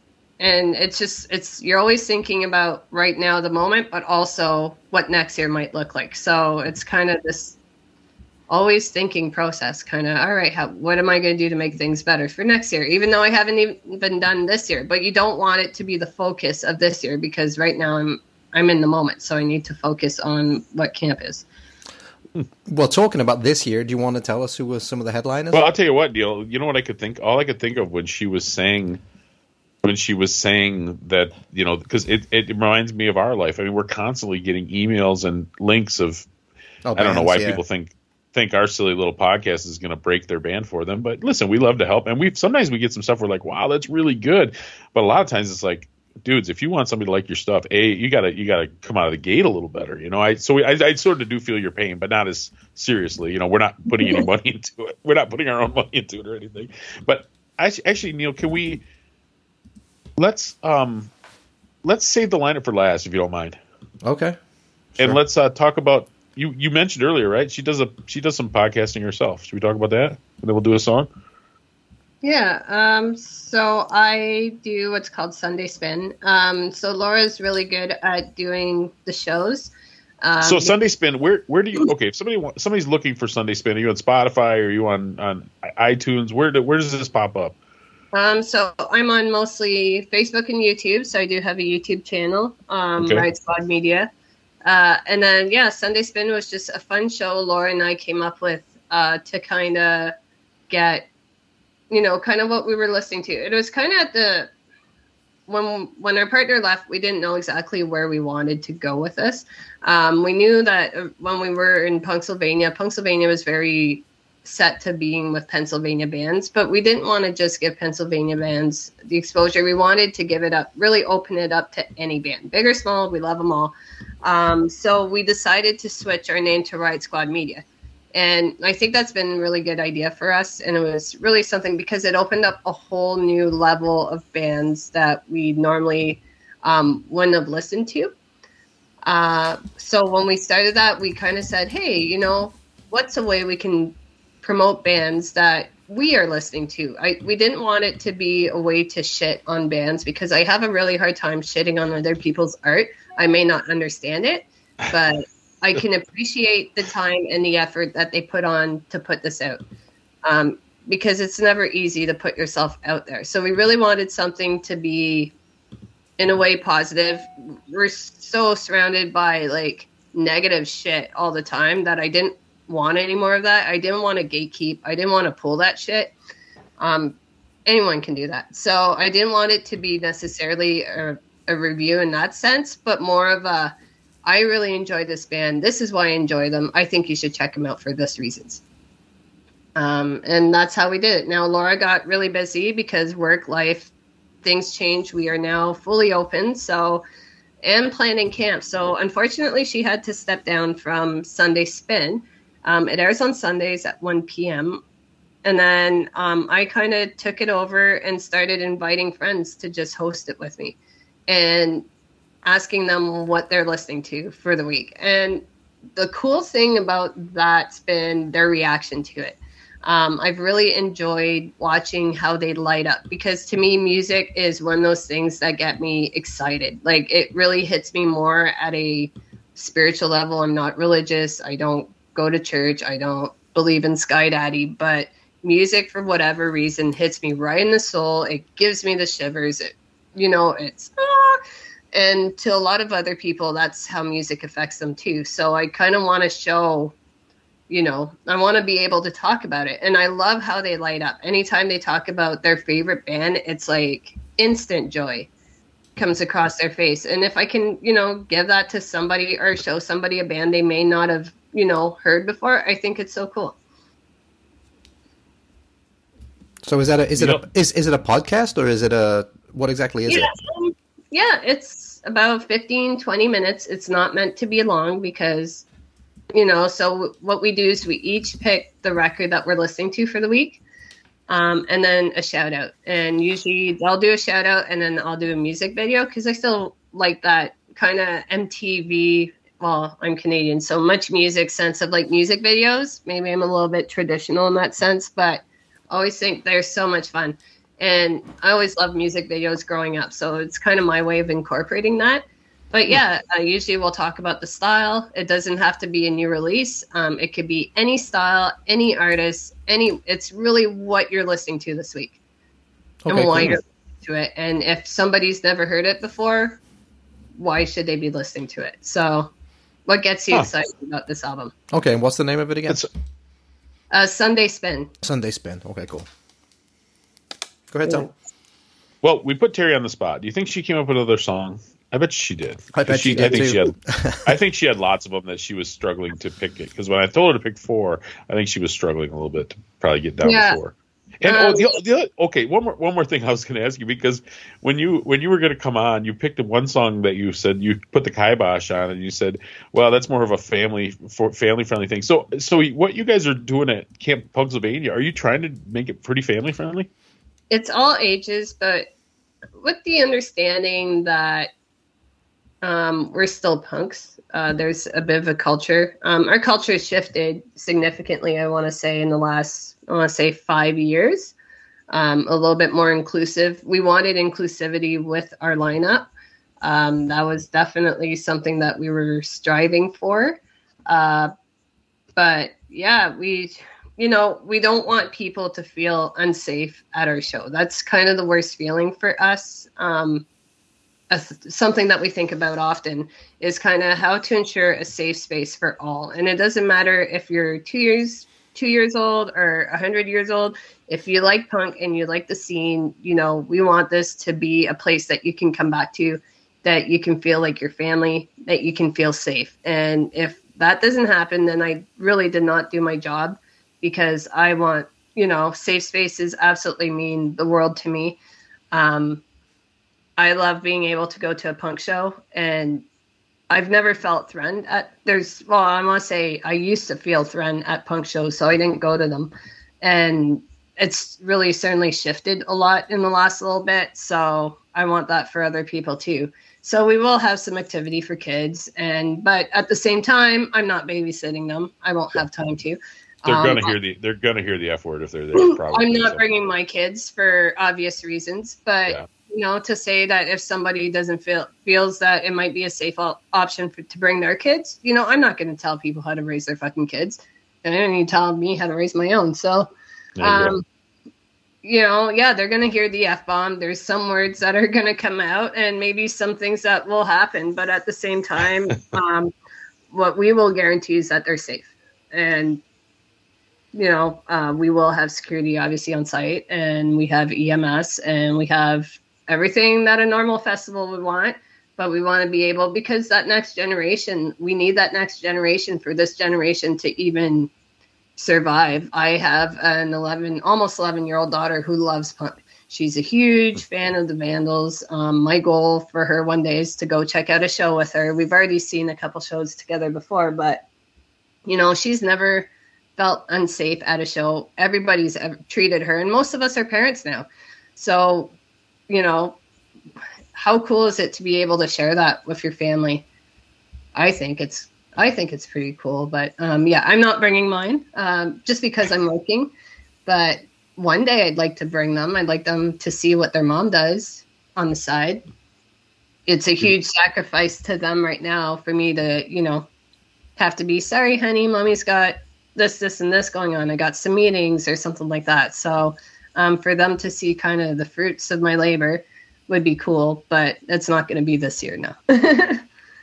And it's just it's you're always thinking about right now the moment, but also what next year might look like. So it's kind of this always thinking process kind of all right how what am i going to do to make things better for next year even though i haven't even been done this year but you don't want it to be the focus of this year because right now i'm i'm in the moment so i need to focus on what camp is Well, talking about this year, do you want to tell us who was some of the headliners? Well, I'll tell you what, deal You know what I could think? All I could think of when she was saying, when she was saying that, you know, because it, it reminds me of our life. I mean, we're constantly getting emails and links of. Oh, I don't know why yeah. people think think our silly little podcast is going to break their band for them. But listen, we love to help, and we sometimes we get some stuff. We're like, wow, that's really good. But a lot of times it's like, dudes, if you want somebody to like your stuff, a you gotta you gotta come out of the gate a little better. You know, I so I, I sort of do feel your pain, but not as seriously. You know, we're not putting any money into it. We're not putting our own money into it or anything. But I, actually, Neil, can we let's um let's save the lineup for last if you don't mind, Okay. and let's uh, talk about you. You mentioned earlier, right? She does a she does some podcasting herself. Should we talk about that? And then we'll do a song. Yeah. Um, so I do what's called Sunday Spin. Um, so Laura's really good at doing the shows. Um, so Sunday Spin, where where do you? Okay, if somebody wa- somebody's looking for Sunday Spin, are you on Spotify? Or are you on on iTunes? Where do, where does this pop up? Um, so I'm on mostly Facebook and YouTube. So I do have a YouTube channel, um, Okay. Riot Squad Media. Uh, and then, yeah, Sunday Spin was just a fun show Laura and I came up with uh, to kind of get, you know, kind of what we were listening to. It was kind of at the when when our partner left, we didn't know exactly where we wanted to go with this. Um, we knew that uh, when we were in Pennsylvania, Pennsylvania was very set to being with Pennsylvania bands, but we didn't want to just give Pennsylvania bands the exposure. We wanted to give it up, really open it up to any band, big or small. We love them all. Um, so we decided to switch our name to Riot Squad Media. And I think that's been a really good idea for us. And it was really something because it opened up a whole new level of bands that we normally um, wouldn't have listened to. Uh, so when we started that, we kind of said, hey, you know, what's a way we can promote bands that we are listening to? I, we didn't want it to be a way to shit on bands because I have a really hard time shitting on other people's art. I may not understand it, but I can appreciate the time and the effort that they put on to put this out. Um, because it's never easy to put yourself out there. So we really wanted something to be in a way positive. We're so surrounded by like negative shit all the time that I didn't want any more of that. I didn't want to gatekeep. I didn't want to pull that shit. Um, anyone can do that. So I didn't want it to be necessarily a, a review in that sense, but more of a I really enjoy this band. This is why I enjoy them. I think you should check them out for this reasons. Um, and that's how we did it. Now Laura got really busy because work life things change. We are now fully open. So and planning camp. So unfortunately, she had to step down from Sunday Spin. Um, it airs on Sundays at 1 p.m. And then um, I kind of took it over and started inviting friends to just host it with me and asking them what they're listening to for the week. And the cool thing about that's been their reaction to it. Um, I've really enjoyed watching how they light up because to me, music is one of those things that get me excited. Like it really hits me more at a spiritual level. I'm not religious. I don't go to church. I don't believe in Sky Daddy, but music for whatever reason hits me right in the soul. It gives me the shivers. It, you know, it's ah! and to a lot of other people, that's how music affects them too. So I kind of want to show you know, I want to be able to talk about it. And I love how they light up. Anytime they talk about their favorite band, it's like instant joy comes across their face. And if I can, you know, give that to somebody or show somebody a band they may not have, you know, heard before, I think it's so cool. So is that a is it Yep. a is is it a podcast or is it a what exactly is yeah, it? um, yeah, it's about 15, 20 minutes. It's not meant to be long because, you know, so what we do is we each pick the record that we're listening to for the week. Um, and then a shout out. And usually they'll do a shout out and then I'll do a music video because I still like that kind of MTV. Well, I'm Canadian, so MuchMusic sense of like music videos. Maybe I'm a little bit traditional in that sense, but I always think they're so much fun. And I always loved music videos growing up, so it's kind of my way of incorporating that. But yeah, uh, usually we'll talk about the style. It doesn't have to be a new release. Um, it could be any style, any artist, any. It's really what you're listening to this week Okay, and why cool. you're listening to it. And if somebody's never heard it before, why should they be listening to it? So, what gets you Huh. excited about this album? Okay, and what's the name of it again? It's- Uh, Sunday Spin. Sunday Spin. Okay, cool. Go ahead, Tom. Well, we put Terry on the spot. Do you think she came up with another song? I bet she did. I bet she I did think too. she had. I think she had lots of them that she was struggling to pick it because when I told her to pick four, I think she was struggling a little bit to probably get down Yeah. to four. And Um, oh, the, the other, okay, one more one more thing I was going to ask you because when you when you were going to come on, you picked one song that you said you put the kibosh on, and you said, "Well, that's more of a family for family friendly thing." So, so what you guys are doing at Camp Pennsylvania? Are you trying to make it pretty family friendly? it's all ages, but with the understanding that um, we're still punks. Uh, there's a bit of a culture. Um, our culture has shifted significantly. I want to say in the last, I want to say five years, um, a little bit more inclusive. We wanted inclusivity with our lineup. Um, that was definitely something that we were striving for. Uh, but yeah, we you know, we don't want people to feel unsafe at our show. That's kind of the worst feeling for us. As something that we think about often is kind of how to ensure a safe space for all. And it doesn't matter if you're two years two years old or a hundred years old. If you like punk and you like the scene, you know, we want this to be a place that you can come back to, that you can feel like your family, that you can feel safe. And if that doesn't happen, then I really did not do my job because I want, you know, safe spaces absolutely mean the world to me. Um, I love being able to go to a punk show and I've never felt threatened at there's well, I to say I used to feel threatened at punk shows, so I didn't go to them. And it's really certainly shifted a lot in the last little bit. So I want that for other people too. So we will have some activity for kids and but at the same time, I'm not babysitting them. I won't have time to. They're Um, gonna hear the they're gonna hear the f word if they're there. Probably. I'm not so. bringing my kids for obvious reasons, but Yeah. You know, to say that if somebody doesn't feel feels that it might be a safe op- option for, to bring their kids, you know, I'm not going to tell people how to raise their fucking kids, and they don't need to tell me how to raise my own. So, There you um, you know, yeah, they're going to hear the f bomb. There's some words that are going to come out, and maybe some things that will happen. But at the same time, um, what we will guarantee is that they're safe, and you know, uh, we will have security obviously on site, and we have EMS, and we have everything that a normal festival would want. But we want to be able because that next generation, we need that next generation for this generation to even survive. I have an 11, almost 11 year old daughter who loves punk. She's a huge fan of the Vandals. Um, my goal for her one day is to go check out a show with her. We've already seen a couple shows together before, but you know, she's never felt unsafe at a show. Everybody's ever treated her, and most of us are parents now. So, you know, how cool is it to be able to share that with your family? I think it's I think it's pretty cool. But um, yeah, I'm not bringing mine um, just because I'm working. But one day I'd like to bring them. I'd like them to see what their mom does on the side. It's a huge sacrifice to them right now for me to, you know, have to be sorry, honey, mommy's got this, this, and this going on. I got some meetings or something like that. So um, for them to see kind of the fruits of my labor would be cool, but it's not going to be this year now.